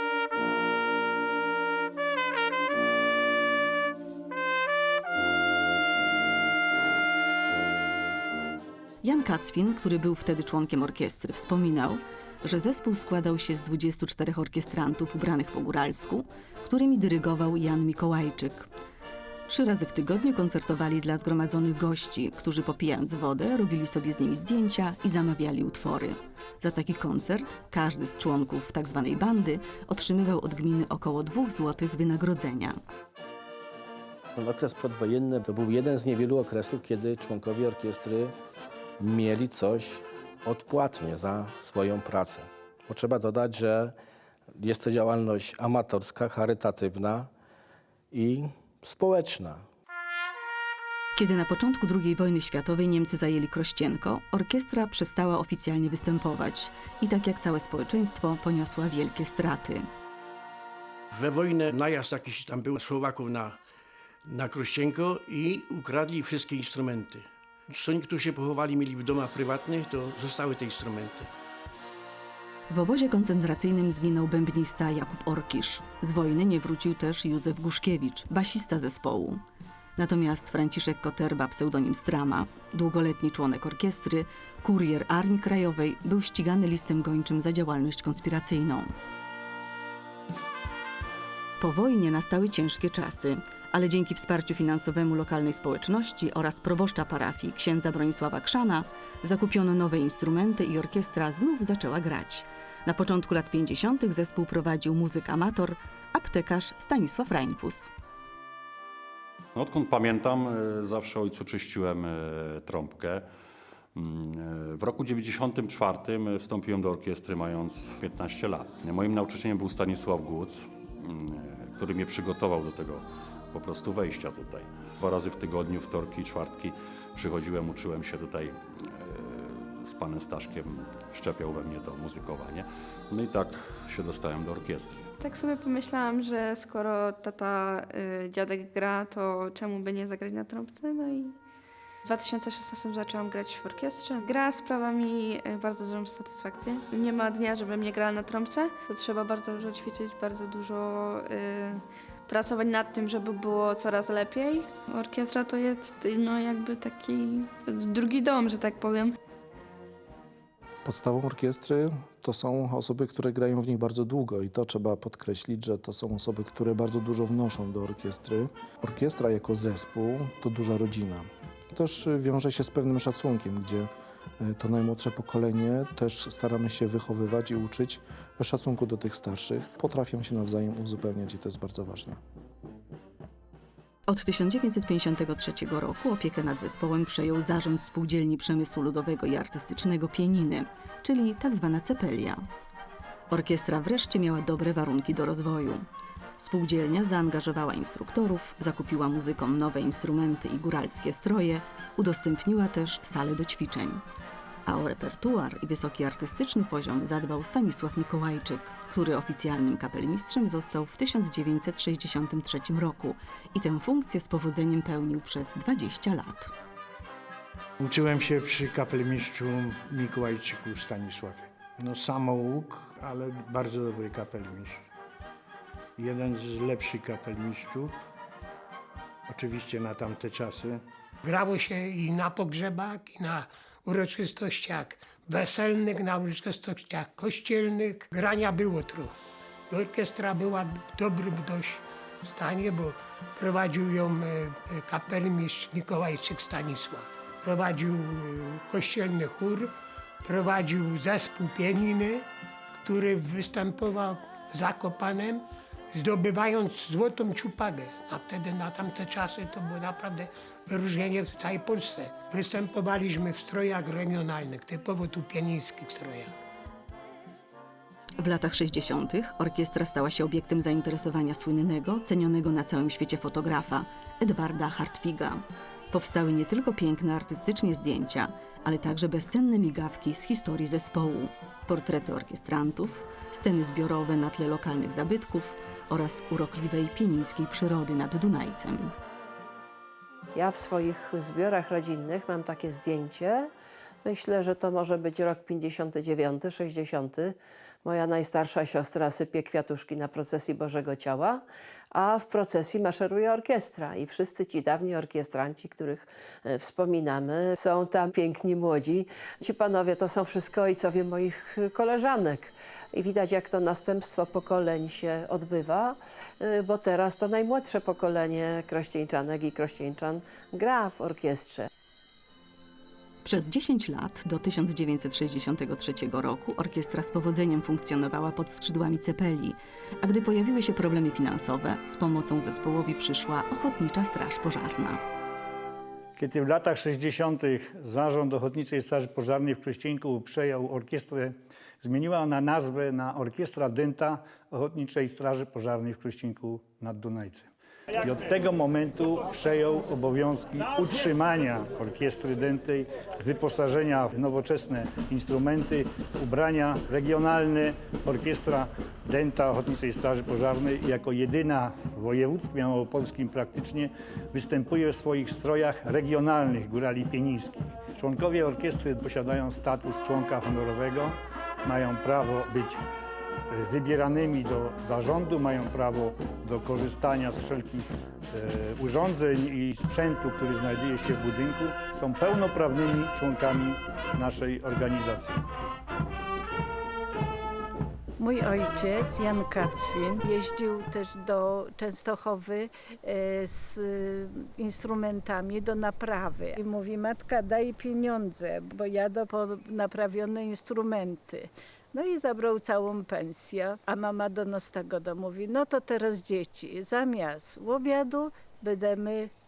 Kacwin, który był wtedy członkiem orkiestry, wspominał, że zespół składał się z 24 orkiestrantów ubranych po góralsku, którymi dyrygował Jan Mikołajczyk. Trzy razy w tygodniu koncertowali dla zgromadzonych gości, którzy popijając wodę robili sobie z nimi zdjęcia i zamawiali utwory. Za taki koncert każdy z członków tzw. bandy otrzymywał od gminy około 2 zł wynagrodzenia. Okres przedwojenny to był jeden z niewielu okresów, kiedy członkowie orkiestry mieli coś odpłatnie za swoją pracę. Bo trzeba dodać, że jest to działalność amatorska, charytatywna i społeczna. Kiedy na początku II wojny światowej Niemcy zajęli Krościenko, orkiestra przestała oficjalnie występować i tak jak całe społeczeństwo poniosła wielkie straty. We wojnę najazd jakiś tam był Słowaków na, na Krościenko i ukradli wszystkie instrumenty. Co niektórzy się pochowali, mieli w domach prywatnych, to zostały te instrumenty. W obozie koncentracyjnym zginął bębnista Jakub Orkisz. Z wojny nie wrócił też Józef Guszkiewicz, basista zespołu. Natomiast Franciszek Koterba, pseudonim Strama, długoletni członek orkiestry, kurier Armii Krajowej, był ścigany listem gończym za działalność konspiracyjną. Po wojnie nastały ciężkie czasy, ale dzięki wsparciu finansowemu lokalnej społeczności oraz proboszcza parafii księdza Bronisława Krzana zakupiono nowe instrumenty i orkiestra znów zaczęła grać. Na początku lat 50. zespół prowadził muzyk amator, aptekarz Stanisław Reinfus. Odkąd pamiętam, e, zawsze ojcu czyściłem e, trąbkę. Mm, e, W roku 94 wstąpiłem do orkiestry mając 15 lat. Moim nauczycielem był Stanisław Guc, mm, który mnie przygotował do tego po prostu wejścia tutaj. Dwa razy w tygodniu, wtorki i czwartki przychodziłem, uczyłem się tutaj e, z panem Staszkiem, szczepiał we mnie to muzykowanie. No i tak się dostałem do orkiestry. Tak sobie pomyślałam, że skoro tata, y, dziadek gra, to czemu by nie zagrać na trąbce? No i W 2016 zaczęłam grać w orkiestrze. Gra sprawia mi y, bardzo dużą satysfakcję. Nie ma dnia, żebym nie grała na trąbce. To trzeba bardzo dużo ćwiczyć, bardzo dużo y, pracować nad tym, żeby było coraz lepiej. Orkiestra to jest no jakby taki drugi dom, że tak powiem. Podstawą orkiestry to są osoby, które grają w niej bardzo długo i to trzeba podkreślić, że to są osoby, które bardzo dużo wnoszą do orkiestry. Orkiestra jako zespół to duża rodzina. Też y, wiąże się z pewnym szacunkiem, gdzie to najmłodsze pokolenie też staramy się wychowywać i uczyć szacunku do tych starszych. Potrafią się nawzajem uzupełniać i to jest bardzo ważne. Od 1953 roku opiekę nad zespołem przejął Zarząd Spółdzielni Przemysłu Ludowego i Artystycznego Pieniny, czyli tzw. cepelia. Orkiestra wreszcie miała dobre warunki do rozwoju. Spółdzielnia zaangażowała instruktorów, zakupiła muzykom nowe instrumenty i góralskie stroje, udostępniła też sale do ćwiczeń. A o repertuar i wysoki artystyczny poziom zadbał Stanisław Mikołajczyk, który oficjalnym kapelmistrzem został w 1963 roku i tę funkcję z powodzeniem pełnił przez 20 lat. Uczyłem się przy kapelmistrzu Mikołajczyku Stanisławie. No samouk, ale bardzo dobry kapelmistrz. Jeden z lepszych kapelmistrzów. Oczywiście na tamte czasy. Grało się i na pogrzebach, i na uroczystościach weselnych, na uroczystościach kościelnych. Grania było trochę. Orkiestra była w dobrym dość stanie, bo prowadził ją e, e, kapelmistrz Mikołajczyk Stanisław. Prowadził e, kościelny chór, prowadził zespół pianiny, który występował w Zakopanem, zdobywając złotą ciupagę. A wtedy na tamte czasy to było naprawdę wyróżnienie w całej Polsce. Występowaliśmy w strojach regionalnych, typowo tu pianińskich strojach. W latach 60. orkiestra stała się obiektem zainteresowania słynnego, cenionego na całym świecie fotografa Edwarda Hartwiga. Powstały nie tylko piękne artystycznie zdjęcia, ale także bezcenne migawki z historii zespołu, portrety orkiestrantów, sceny zbiorowe na tle lokalnych zabytków oraz urokliwej pienińskiej przyrody nad Dunajcem. Ja w swoich zbiorach rodzinnych mam takie zdjęcie. Myślę, że to może być rok 59, 60. Moja najstarsza siostra sypie kwiatuszki na procesji Bożego Ciała, a w procesji maszeruje orkiestra i wszyscy ci dawni orkiestranci, których e, wspominamy, są tam piękni młodzi. Ci panowie to są wszystko ojcowie moich koleżanek. I widać, jak to następstwo pokoleń się odbywa, y, bo teraz to najmłodsze pokolenie krościeńczanek i krościeńczan gra w orkiestrze. Przez 10 lat, do 1963 roku, orkiestra z powodzeniem funkcjonowała pod skrzydłami cepeli, a gdy pojawiły się problemy finansowe, z pomocą zespołowi przyszła Ochotnicza Straż Pożarna. Kiedy w latach 60. Zarząd Ochotniczej Straży Pożarnej w Krościenku przejął orkiestrę, zmieniła ona nazwę na Orkiestra Dęta Ochotniczej Straży Pożarnej w Krościenku nad Dunajcem. I od tego momentu przejął obowiązki utrzymania orkiestry dętej, wyposażenia w nowoczesne instrumenty, w ubrania regionalne. Orkiestra Dęta Ochotniczej Straży Pożarnej jako jedyna w województwie małopolskim praktycznie występuje w swoich strojach regionalnych górali pienińskich. Członkowie orkiestry posiadają status członka honorowego, mają prawo być wybieranymi do zarządu, mają prawo do korzystania z wszelkich e, urządzeń i sprzętu, który znajduje się w budynku, są pełnoprawnymi członkami naszej organizacji. Mój ojciec, Jan Kacwin, jeździł też do Częstochowy e, z instrumentami do naprawy. I mówi, matka daj pieniądze, bo jadę po naprawione instrumenty. No i zabrał całą pensję, a mama do nas tego mówi, no to teraz dzieci, zamiast obiadu będziemy